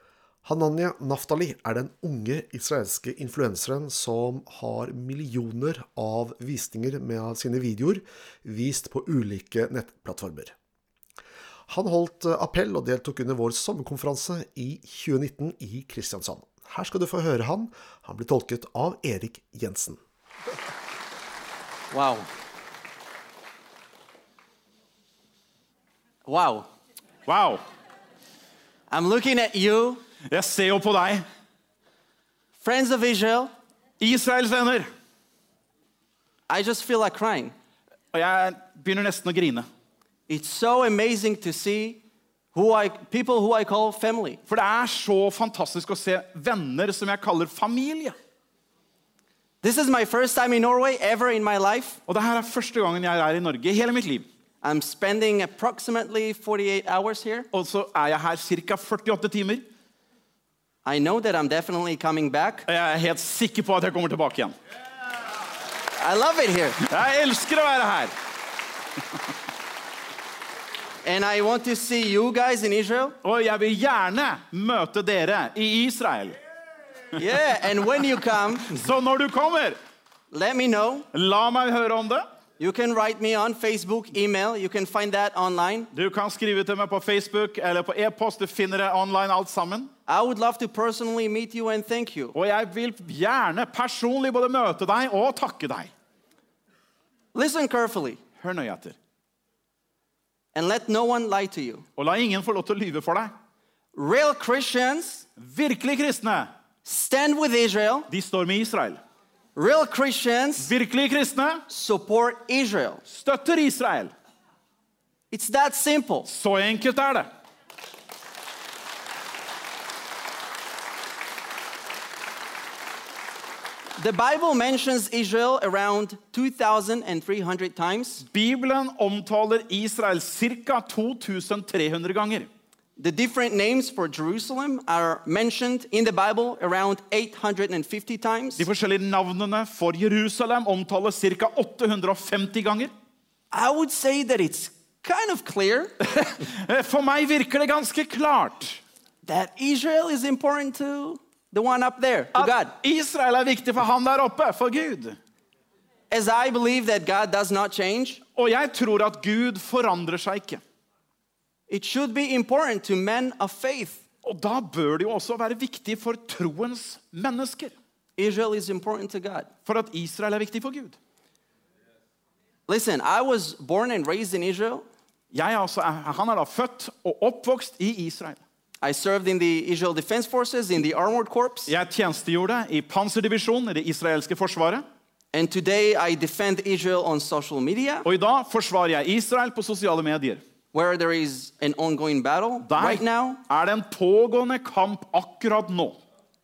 Hananya Naftali er den unge israelske influenseren som har millioner av visninger med sine videoer vist på ulike nettplattformer. Han holdt appell og deltok under vår sommerkonferanse i 2019 i Kristiansand. Her skal du få høre han. Han blir tolket av Erik Jensen. Wow. Wow. Wow. I'm looking at you, Jeg ser jo på deg. friends of Israel. Israels venner. I just feel like crying. Og jeg begynner nesten å grine. It's so amazing to see who I people who I call family. For det er så fantastisk å se venner som jeg kaller familie. This is my first time in Norway ever in my life. Og det her er første gangen jeg er i Norge hele mitt liv. I'm spending approximately 48 hours here. Og så er jeg her ca. 48 timer. I know that I'm definitely coming back. Og jeg er helt sikker på at jeg kommer tilbake igjen. I love it here. Jeg elsker å være her. And I want to see you guys in Israel. Og jeg vil gjerne møte dere i Israel. Yeah, and when you come, Så når du kommer, let me know. la meg høre om det. You can write me on Facebook, email. You can find that online. Du kan skrive til meg på Facebook eller på e-post. Du finner det online alt sammen. I would love to personally meet you and thank you. Og jeg vil gjerne personlig både møte deg og takke deg. Listen carefully Hør nøye etter. and let no one lie to you. Og la ingen få lov til å lyve for deg. Real Christians Virkelig kristne, stand with Israel. de står med Israel. Real Christians Virkelige kristne support Israel. støtter Israel. It's that simple. Så enkelt er det. The Bible mentions Israel around 2,300 times. Bibelen omtaler Israel ca. 2300 ganger. The different names for Jerusalem are mentioned in the Bible around 850 times. De forskjellige navnene for Jerusalem omtales ca. 850 ganger. I would say that it's kind of clear For meg virker det ganske klart that Israel is important to the one up there, to God. at Israel er viktig for han der oppe, for Gud. As I believe that God does not change, Og jeg tror at Gud forandrer seg ikke. It should be important to men of faith. Og da bør det jo også være viktig for troens mennesker. Israel is important to God. For at Israel er viktig for Gud. Listen, I was born and raised in Israel. Jeg altså, er- han er da født og oppvokst i Israel. I served in the Israel Defense Forces in the Armored Corps. Jeg tjenestegjorde i Panserdivisjonen i det israelske forsvaret. And today I defend Israel on social media, Og i dag forsvarer jeg Israel på sosiale medier. Where there is an ongoing battle Der right now. er det en pågående kamp akkurat nå.